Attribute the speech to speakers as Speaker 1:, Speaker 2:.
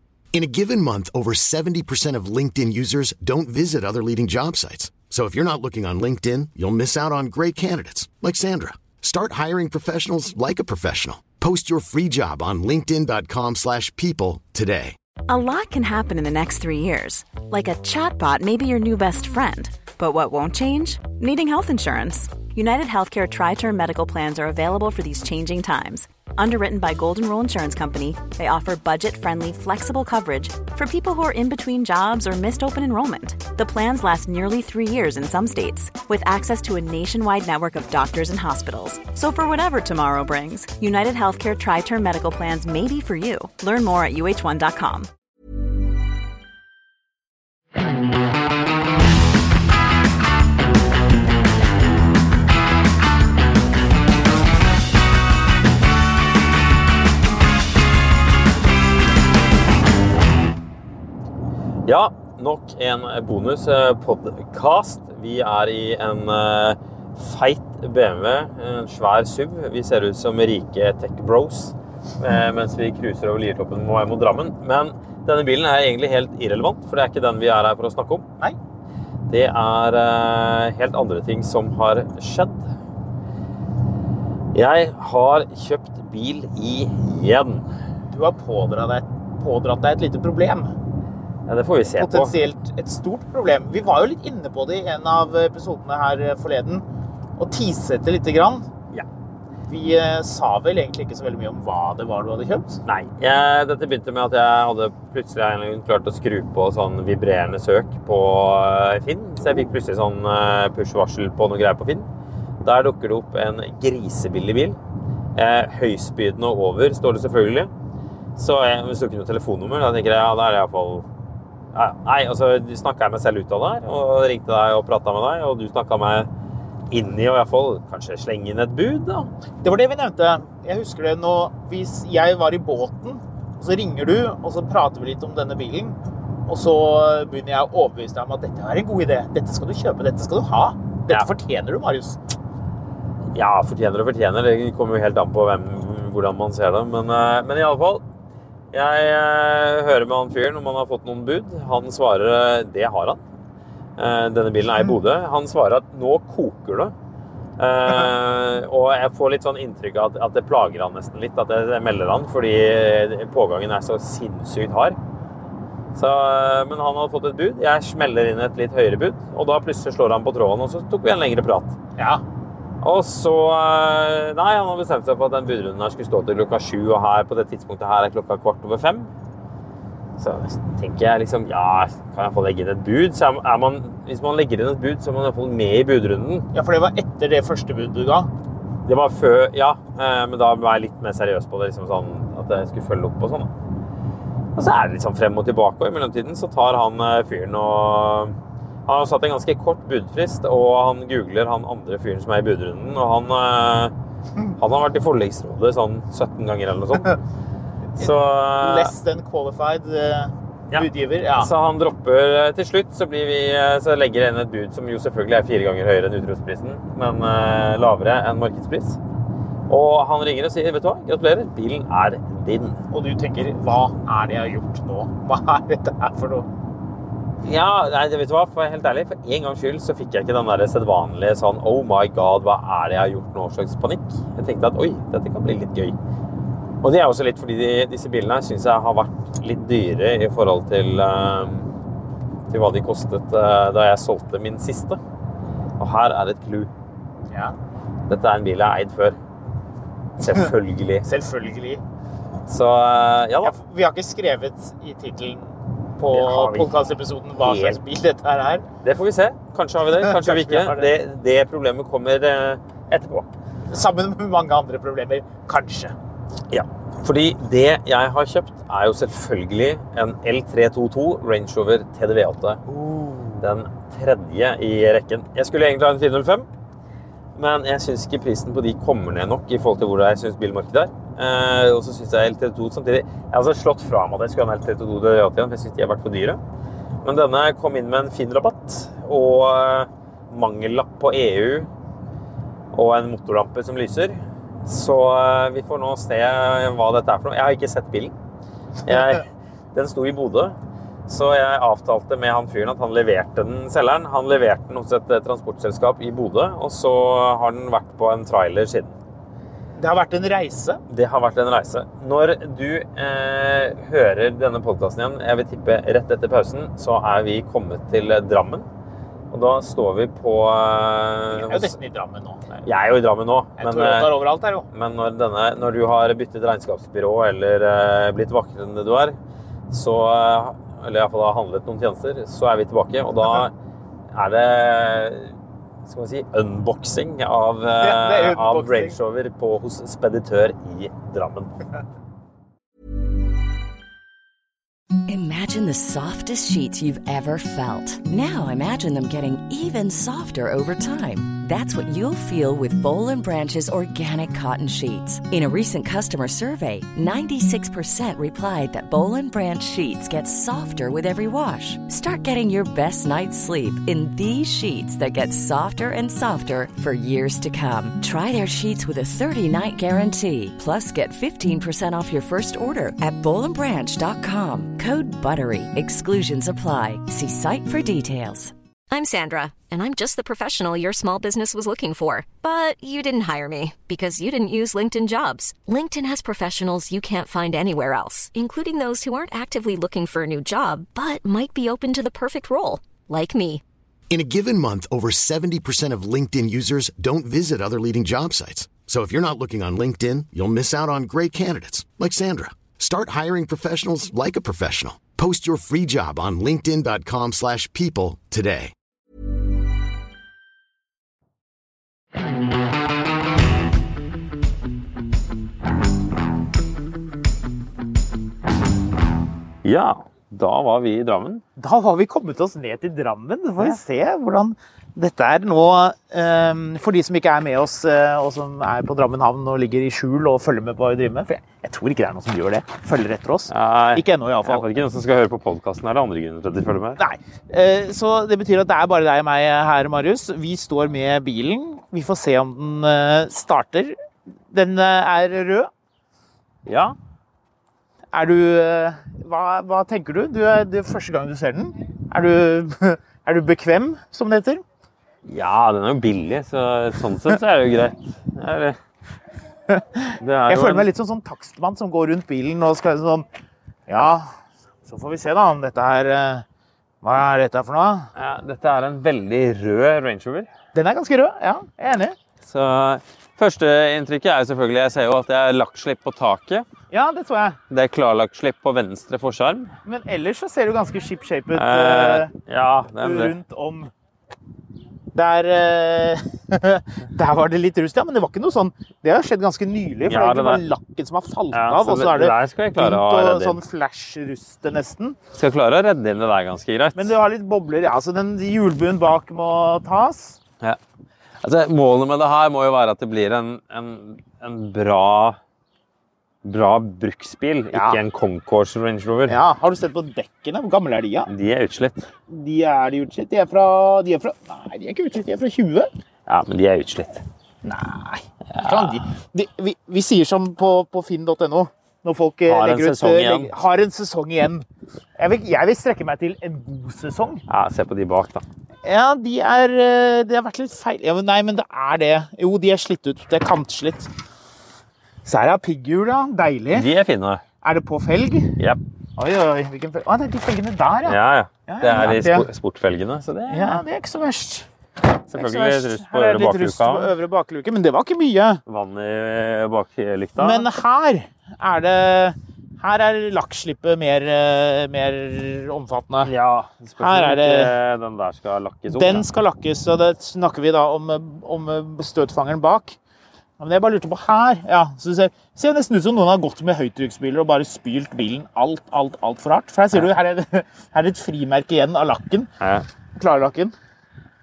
Speaker 1: In a given month, over 70% of LinkedIn users don't visit other leading job sites. So if you're not looking on LinkedIn, you'll miss out on great candidates like Sandra. Start hiring professionals like a professional. Post your free job on linkedin.com/people slash people today.
Speaker 2: A lot can happen in the next three years. Like a chatbot may be your new best friend. But what won't change? Needing health insurance. United Healthcare Tri Term Medical Plans are available for these changing times. Underwritten by Golden Rule Insurance Company, they offer budget friendly, flexible coverage for people who are in between jobs or missed open enrollment. The plans last nearly three years in some states, with access to a nationwide network of doctors and hospitals. So, for whatever tomorrow brings, United Healthcare Tri Term Medical Plans may be for you. Learn more at uh1.com.
Speaker 3: Ja, nok en bonuspodkast. Vi er i en eh, feit BMW, en svær SUV. Vi ser ut som rike tech bros eh, mens vi cruiser over Liertoppen på vei mot Drammen. Men denne bilen er egentlig helt irrelevant, for det er ikke den vi er her for å snakke om. Nei. Det er eh, helt andre ting som har skjedd. Jeg har kjøpt bil igjen.
Speaker 4: Du har pådratt deg, pådratt deg et lite problem.
Speaker 3: Ja, det får vi se på.
Speaker 4: Potensielt et stort problem. Vi var jo litt inne på det i en av episodene her eh, forleden, og teaset det lite grann.
Speaker 3: Ja.
Speaker 4: Vi eh, sa vel egentlig ikke så veldig mye om hva det var du hadde kjøpt.
Speaker 3: Nei. Jeg, dette begynte med at jeg hadde plutselig av en eller annen grunn klart å skru på sånn vibrerende søk på eh, Finn. Så jeg fikk plutselig sånn eh, push-varsel på noe greier på Finn. Der dukker det opp en grisebillig bil. Eh, Høystbydende og over, står det selvfølgelig. Så jeg, hvis det ikke er noe telefonnummer, da tenker jeg ja, da er det iallfall ja, Nei, altså snakka jeg meg selv ut av det her, og ringte deg og prata med deg, og du snakka meg inn i, og iallfall kanskje slenge inn et bud, da.
Speaker 4: Det var det vi nevnte. Jeg husker det nå Hvis jeg var i båten, og så ringer du, og så prater vi litt om denne bilen, og så begynner jeg å overbevise deg om at dette er en god idé. Dette skal du kjøpe. Dette skal du ha. Dette
Speaker 3: Ja.
Speaker 4: fortjener du, Marius.
Speaker 3: Ja, fortjener og fortjener. Det kommer jo helt an på hvem, hvordan man ser det. Men, eh, men i alle fall, jeg eh, hører med han fyren om han har fått noen bud. Han svarer eh, det har han. Eh, Denne bilen er i Bodø. Han svarer at nå koker det. Eh, og jeg får litt sånn inntrykk av at, at det plager han nesten litt, at jeg melder han, fordi eh, pågangen er så sinnssykt hard. Så, eh, men han hadde fått et bud. Jeg smeller inn et litt høyere bud, og da plutselig slår han på tråden, og så tok vi en lengre prat.
Speaker 4: Ja.
Speaker 3: Og så eh, Nei, han har bestemt seg for at den budrunden her skulle stå til klokka sju, og her på det tidspunktet her er klokka kvart over fem. Så tenker jeg liksom Ja, kan jeg få legge inn et bud? Så er er man, hvis man legger inn et bud, så er man iallfall med i budrunden.
Speaker 4: ja, for det var etter det første budet du ga.
Speaker 3: Det var før Ja, eh, men da var jeg litt mer seriøs på det, liksom sånn at jeg skulle følge opp og sånn. da. Og så er det litt sånn frem og tilbake, og i mellomtiden så tar han eh, fyren og Han har satt en ganske kort budfrist, og han googler han andre fyren som er i budrunden, og han eh, Han har vært i forliksrådet sånn 17 ganger eller noe sånt. Så, eh,
Speaker 4: Less than qualified eh,
Speaker 3: Ja.
Speaker 4: budgiver. Ja.
Speaker 3: så han dropper eh, til slutt, så, blir vi, eh, så legger jeg inn et bud som jo selvfølgelig er fire ganger høyere enn utrustprisen, men eh, lavere enn markedspris. Og han ringer og sier, vet du hva, gratulerer, bilen er din.
Speaker 4: Og du tenker Hva er det jeg har gjort nå? Hva er dette her for noe?
Speaker 3: Ja, nei, det vet du hva, for å være helt ærlig, for en gangs skyld så fikk jeg ikke den der sedvanlige sånn Oh my god, hva er det jeg har gjort nå? slags panikk. Jeg tenkte at oi, dette kan bli litt gøy. Og det er også litt fordi de, disse bilene her syns jeg har vært litt dyre i forhold til, eh, til hva de kostet eh, da jeg solgte min siste. Og her er et clou.
Speaker 4: Ja,
Speaker 3: Dette er en bil jeg har eid før. Selvfølgelig.
Speaker 4: Selvfølgelig.
Speaker 3: Så eh, ja
Speaker 4: Ja,
Speaker 3: da.
Speaker 4: for vi har ikke skrevet i tittelen på
Speaker 3: Det har vi ikke.
Speaker 4: podkastepisoden hva
Speaker 3: Helt.
Speaker 4: slags bil dette her er.
Speaker 3: Det får vi se. Kanskje har vi det, kanskje har vi
Speaker 4: Kanskje vi
Speaker 3: ikke.
Speaker 4: har
Speaker 3: Det,
Speaker 4: det.
Speaker 3: det problemet kommer eh, etterpå.
Speaker 4: Sammen med mange andre problemer. Kanskje.
Speaker 3: Ja, fordi det jeg har kjøpt er jo selvfølgelig en L322 Range Rover TDV8. Den tredje i rekken. Jeg skulle egentlig ha en 405, men jeg syns ikke prisen på de kommer ned nok i forhold til hvor jeg syns bilmarkedet er. Eh, og så syns jeg LT2 samtidig Jeg har altså slått fra meg at jeg skulle ha en LT2 Deloitte igjen, for jeg syns de har vært for dyre. Men denne kom inn med en fin rabatt og eh, mangellapp på EU og en motorlampe som lyser. Så eh, vi får nå se hva dette er for noe. Jeg har ikke sett bilen. Jeg, den sto i Bodø. Så jeg avtalte med han fyren at han leverte den selgeren. Han leverte den hos et eh, transportselskap i Bodø, og så har den vært på en trailer siden.
Speaker 4: Det har vært en reise.
Speaker 3: Det har vært en reise. Når du eh, hører denne podkasten igjen, jeg vil tippe rett etter pausen, så er vi kommet til eh, Drammen. Og da står vi på eh,
Speaker 4: Jeg er jo
Speaker 3: hos-
Speaker 4: nesten i Drammen nå. Jeg
Speaker 3: Jeg er jo i Drammen nå, men,
Speaker 4: tror jeg
Speaker 3: eh,
Speaker 4: er overalt her, jo.
Speaker 3: men når, denne, når du har byttet regnskapsbyrå eller eh, blitt vakrere enn det du er, så eh, Eller iallfall har handlet noen tjenester, så er vi tilbake. Og da er det skal man si unboxing av, eh,
Speaker 4: Ja, det er
Speaker 3: av
Speaker 4: unboxing.
Speaker 3: Range Rover på, hos speditør i Drammen.
Speaker 5: Imagine the softest sheets you've ever felt. Now imagine them getting even softer over time. That's what you'll feel with Bowl and Branch's organic cotton sheets. In a recent customer survey, 96% replied that Bowl and Branch sheets get softer with every wash. Start getting your best night's sleep in these sheets that get softer and softer for years to come. Try their sheets with a 30-night guarantee. Plus, get 15% off your first order at bowlandbranch.com. Code BUTTERY. Exclusions apply. See site for details.
Speaker 6: I'm Sandra, and I'm just the professional your small business was looking for. But you didn't hire me because you didn't use LinkedIn jobs. LinkedIn has professionals you can't find anywhere else, including those who aren't actively looking for a new job but might be open to the perfect role, like me.
Speaker 1: In a given month, over 70% of LinkedIn users don't visit other leading job sites. So if you're not looking on LinkedIn, you'll miss out on great candidates like Sandra. Start hiring professionals like a professional. Post your free job on linkedin.com/people slash people today.
Speaker 3: Ja, da var vi i Drammen.
Speaker 4: Da har vi kommet oss ned til Drammen. Da får vi se hvordan dette er nå ehm, For de som ikke er med oss, eh, og som er på Drammen havn og ligger i skjul og følger med på hva vi driver med. For jeg, jeg tror ikke det er noen som gjør det. Følger etter oss. Ikke ennå,
Speaker 3: Jeg
Speaker 4: iallfall.
Speaker 3: vet ikke noen som skal høre på podkasten. Er det andre grunner til at de følger med?
Speaker 4: Nei. Eh, Så det betyr at det er bare deg og meg eh, her, Marius. Vi står med bilen. Vi får se om den eh, starter. Den eh, er rød.
Speaker 3: Ja.
Speaker 4: Er du eh, Hva, hva tenker du? du er, det er første gang du ser den. Er du, er du bekvem, som det heter?
Speaker 3: ja, den er jo billig, så sånn sett så er det jo greit. Det er, det er
Speaker 4: Jeg
Speaker 3: jo
Speaker 4: føler
Speaker 3: en-
Speaker 4: meg litt som sånn takstmann som går rundt bilen og skal sånn Ja, så får vi se, da, om dette her eh, Hva er dette for noe?
Speaker 3: ja, Dette er en veldig rød Range Rover.
Speaker 4: Den er ganske rød. Ja, jeg er enig.
Speaker 3: Så førsteinntrykket er jo selvfølgelig Jeg ser jo at det er lakkslipp på taket.
Speaker 4: Ja, det så jeg.
Speaker 3: Det er klarlakkslipp på venstre forskjerm.
Speaker 4: Men ellers så ser du ganske ship shape ut.
Speaker 3: Eh,
Speaker 4: eh,
Speaker 3: ja, det er det.
Speaker 4: rundt om. Der, eh, der var det litt rust, ja. Men det var ikke noe sånn Det har skjedd ganske nylig. For
Speaker 3: Ja,
Speaker 4: det
Speaker 3: det
Speaker 4: er bare
Speaker 3: der-
Speaker 4: lakken som har falt
Speaker 3: Ja,
Speaker 4: av,
Speaker 3: så
Speaker 4: og så
Speaker 3: det-
Speaker 4: er det
Speaker 3: der skal jeg klare å
Speaker 4: begynt
Speaker 3: ha
Speaker 4: å
Speaker 3: redde inn.
Speaker 4: sånn flash-ruste nesten.
Speaker 3: Skal klare å redde inn det der ganske greit.
Speaker 4: Men det har litt bobler, ja. Så den hjulbuen bak må tas.
Speaker 3: Ja. Altså, målet med det her må jo være at det blir en, en, en bra bra bruksbil,
Speaker 4: Ja.
Speaker 3: ikke en Concourse Range Rover.
Speaker 4: Ja, Har du sett på dekkene? Hvor gamle er de? Ja?
Speaker 3: De er utslitt.
Speaker 4: De er de utslitt. De er fra, de er fra Nei, de er ikke utslitt. De er fra 20.
Speaker 3: Ja, men de er utslitt.
Speaker 4: Nei Kan de, de, vi, vi sier som på, på finn.no når folk eh,
Speaker 3: Har en
Speaker 4: legger ut
Speaker 3: sesong
Speaker 4: eh,
Speaker 3: igjen.
Speaker 4: legger- Har en sesong igjen. Jeg vil, jeg vil strekke meg til en god sesong.
Speaker 3: Ja, se på de bak, da.
Speaker 4: Ja, de er eh, Det har vært litt feil ja, men Nei, men det er det. Jo, de er slitt ut. Det er kantslitt. Så her er pigghjul, ja. Deilig.
Speaker 3: De er fine.
Speaker 4: Er det på felg?
Speaker 3: Jep.
Speaker 4: Oi, oi, hvilken felg? Å, det er de felgene der, ja.
Speaker 3: Ja, ja. Det er de
Speaker 4: ja.
Speaker 3: spo sportfelgene, så det er
Speaker 4: Ja, det er ikke så verst. Det er ikke så
Speaker 3: selvfølgelig litt rust på
Speaker 4: verst. Her er
Speaker 3: øre
Speaker 4: litt rust
Speaker 3: bakluka.
Speaker 4: på øvre bakluke, men det var ikke mye.
Speaker 3: Vann i eh, baklykta.
Speaker 4: Men her er det Her er lakkslippet mer, eh, mer omfattende.
Speaker 3: ja, spørs om
Speaker 4: Her er det-
Speaker 3: ikke Den der skal lakkes opp.
Speaker 4: Den
Speaker 3: da.
Speaker 4: skal lakkes, og det snakker vi da om, eh, om eh, støtfangeren bak. Ja, Men jeg bare lurte på her ja, så du ser, ser nesten ut som noen har gått med høytrykksbiler og bare spylt bilen alt, alt, alt for hardt. For her ser du, her er, det, her er det et frimerke igjen av lakken.
Speaker 3: Ja.
Speaker 4: Klarlakken.